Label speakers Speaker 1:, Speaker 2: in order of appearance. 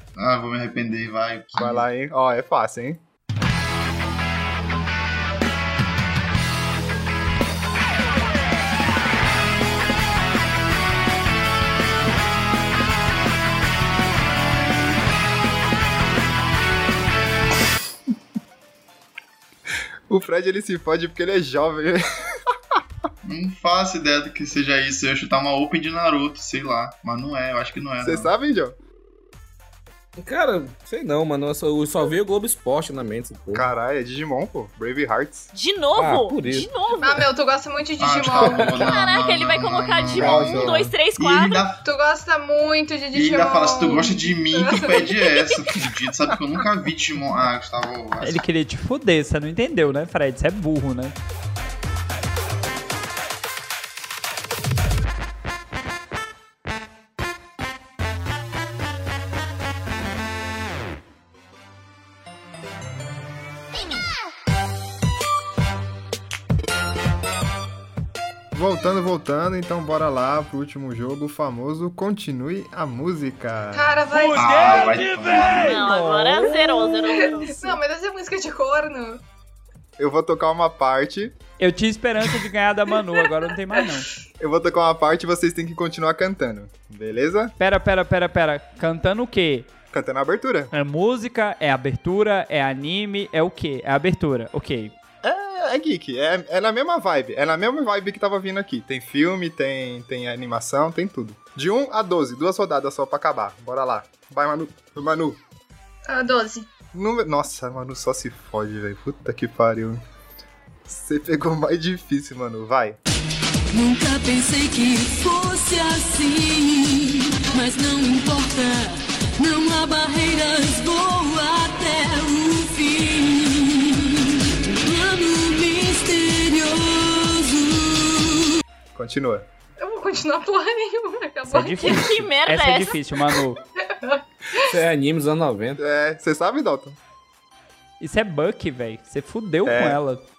Speaker 1: Ah, vou me arrepender, vai.
Speaker 2: Vai lá, hein? Ó, é fácil, hein? O Fred ele se fode porque ele é jovem.
Speaker 1: Não faço ideia do que seja isso. Eu ia chutar uma open de Naruto, sei lá. Mas não é, eu acho que não é.
Speaker 2: Você
Speaker 1: não.
Speaker 2: sabe, John?
Speaker 3: Cara, sei não, mano. Eu só, eu só vi o Globo Esporte na mente. essa porra.
Speaker 2: Caralho, é Digimon, pô. Brave Hearts.
Speaker 4: De novo?
Speaker 3: Ah, por isso.
Speaker 4: De novo?
Speaker 5: Ah, meu, tu gosta muito de
Speaker 1: Ah,
Speaker 5: Digimon.
Speaker 1: tá bom, não,
Speaker 4: Caraca,
Speaker 1: não,
Speaker 4: ele vai
Speaker 1: não,
Speaker 4: colocar um,
Speaker 1: não,
Speaker 4: Digimon
Speaker 1: não, não.
Speaker 4: 1, 2, 3,
Speaker 1: E
Speaker 4: 4.
Speaker 1: ainda,
Speaker 5: Tu gosta muito de
Speaker 1: e
Speaker 5: Digimon.
Speaker 1: ainda fala, se tu gosta de mim, tu pede essa, fudido. Sabe que eu nunca vi Digimon. Ah, Gustavo, vai
Speaker 6: Ele queria te fuder, você não entendeu, né, Fred? Você é burro, né?
Speaker 2: Voltando, voltando, então bora lá pro último jogo o famoso Continue a Música.
Speaker 5: Cara, vai.
Speaker 1: Ah, vai.
Speaker 4: Não, agora zerou, zerou, zerou.
Speaker 5: Não, mas essa é música de corno.
Speaker 2: Eu vou tocar uma parte,
Speaker 6: Eu tinha esperança de ganhar da Manu, agora não tem mais não.
Speaker 2: eu vou tocar uma parte e vocês têm que continuar cantando, beleza?
Speaker 6: Pera, pera, pera, pera. Cantando o quê?
Speaker 2: Cantando a abertura.
Speaker 6: É música, é abertura, é anime, é o quê? É abertura, ok.
Speaker 2: É, é geek, é, é na mesma vibe, é na mesma vibe que tava vindo aqui. Tem filme, tem, tem animação, tem tudo. De 1 a 12, duas rodadas só pra acabar. Bora lá. Vai, Manu. Manu.
Speaker 5: Ah, 12.
Speaker 2: Número- Nossa, Manu só se fode, velho. Puta que pariu. Você pegou mais difícil, Manu. Vai.
Speaker 7: Nunca pensei que fosse assim, mas não importa, não há barreiras, vou até o fim. Um plano misterioso.
Speaker 2: Continua.
Speaker 5: Eu vou continuar porra nenhuma.
Speaker 6: Isso
Speaker 5: Acabou
Speaker 6: é difícil.
Speaker 4: Que merda
Speaker 6: Essa
Speaker 4: é
Speaker 6: é
Speaker 4: essa?
Speaker 6: difícil, Manu.
Speaker 3: Isso é anime dos anos 90.
Speaker 2: É, você sabe, Dalton?
Speaker 6: Isso é Buck, velho. Você fudeu
Speaker 2: É.
Speaker 6: com ela.